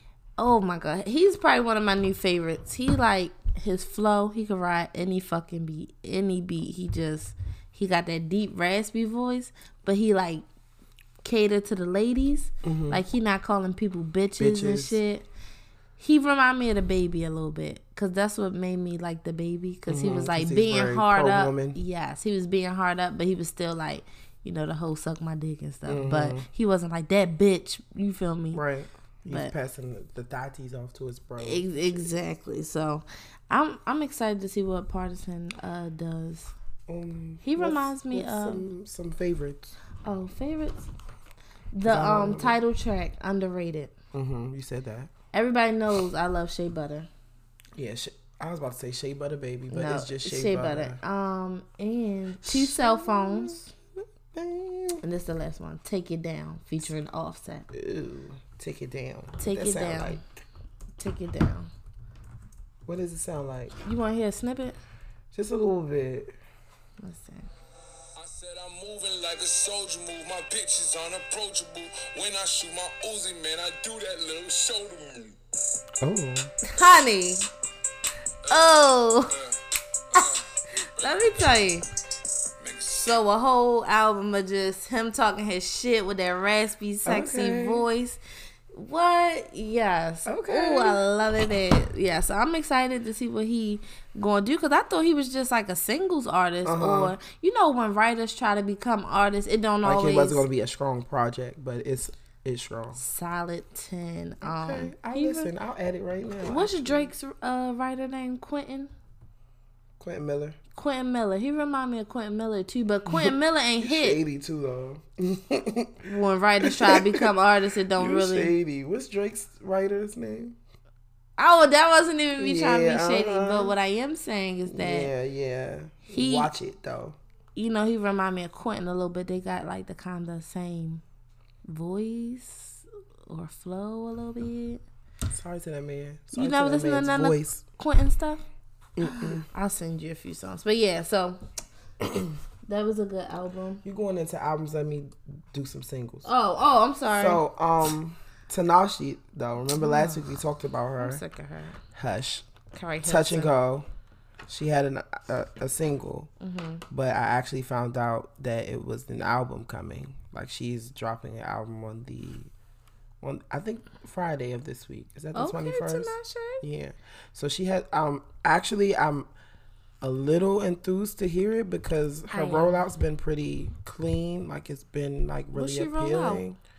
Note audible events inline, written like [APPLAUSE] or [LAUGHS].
oh my god, he's probably one of my new favorites. He like his flow. He can ride any fucking beat, any beat. He just he got that deep raspy voice, but he like cater to the ladies. Like he not calling people bitches, and Mm-hmm. Bitches. shit. He remind me of the baby a little bit, cause that's what made me like the baby, because he was like Mm-hmm. he's being very hard up. pro-woman. Yes, he was being hard up, but he was still like, you know, the whole suck my dick and stuff. But he wasn't like that bitch. You feel me? Mm-hmm. Right. He's But- passing the, the thotties off to his bro. Ex- exactly. So, I'm I'm excited to see what Partisan uh does. Um, He what's- reminds me what's of some, some favorites. oh favorites, the um title track underrated. Mm-hmm. You said that. Everybody knows I love Shea Butter. Yeah, sh- I was about to say Shea Butter Baby, but No, it's just Shea, Shea Butter. Um, and two cell phones, Baby. and this the last one. Take it down featuring Offset. Ooh, take it down. Take That it sound down. Like, Take it down. what does it sound like? You want to hear a snippet? Just a little bit. Listen. I said I'm moving like a soldier move. My bitch is unapproachable. When I shoot my Uzi, man, I do that little shoulder move. Oh, Honey. Oh. Let me tell you. So a whole album of just him talking his shit with that raspy, sexy Okay. voice. What? Yes. Okay. Oh, I love it. That- Yeah. So I'm excited to see what he gonna do because I thought he was just like a singles artist or you know when writers try to become artists, it don't Uh-huh. like always it wasn't gonna be a strong project, but it's it's strong. solid ten. Um, Okay, I he re- listen. I'll add it right now. What's Drake's uh, writer name? Quentin. Quentin Miller? Quentin Miller. He remind me of Quentin Miller too, but Quentin Miller ain't hit Shady too [LAUGHS] though. when writers try to become artists. It don't you really. shady. What's Drake's writer's name? Oh, that wasn't even me trying to Yeah, be shady. uh-huh. But what I am saying is that Yeah, yeah. Eh. He- Watch it though. you know he remind me of Quentin a little bit. They got like the kind of same voice or flow a little bit. Sorry to that man. Sorry never to listen that to man's none of- voice. Quentin stuff. [SIGHS] I'll send you a few songs, but yeah. So [CLEARS THROAT] that was a good album. You going into albums? Let me do some singles. Oh, oh, I'm sorry. So, um, Tanashi though. Remember last week we talked about I'm her. sick of her. Hush. Carrie Touch Hilson. and go. She had an, a, a single, Mm-hmm. but I actually found out that it was an album coming. Like she's dropping an album on the, on I think Friday of this week. Is that the Okay, twenty first? Tinashe. Yeah. So she had um actually I'm a little enthused to hear it because her I am. rollout's been pretty clean. Like it's been like really she roll out? appealing.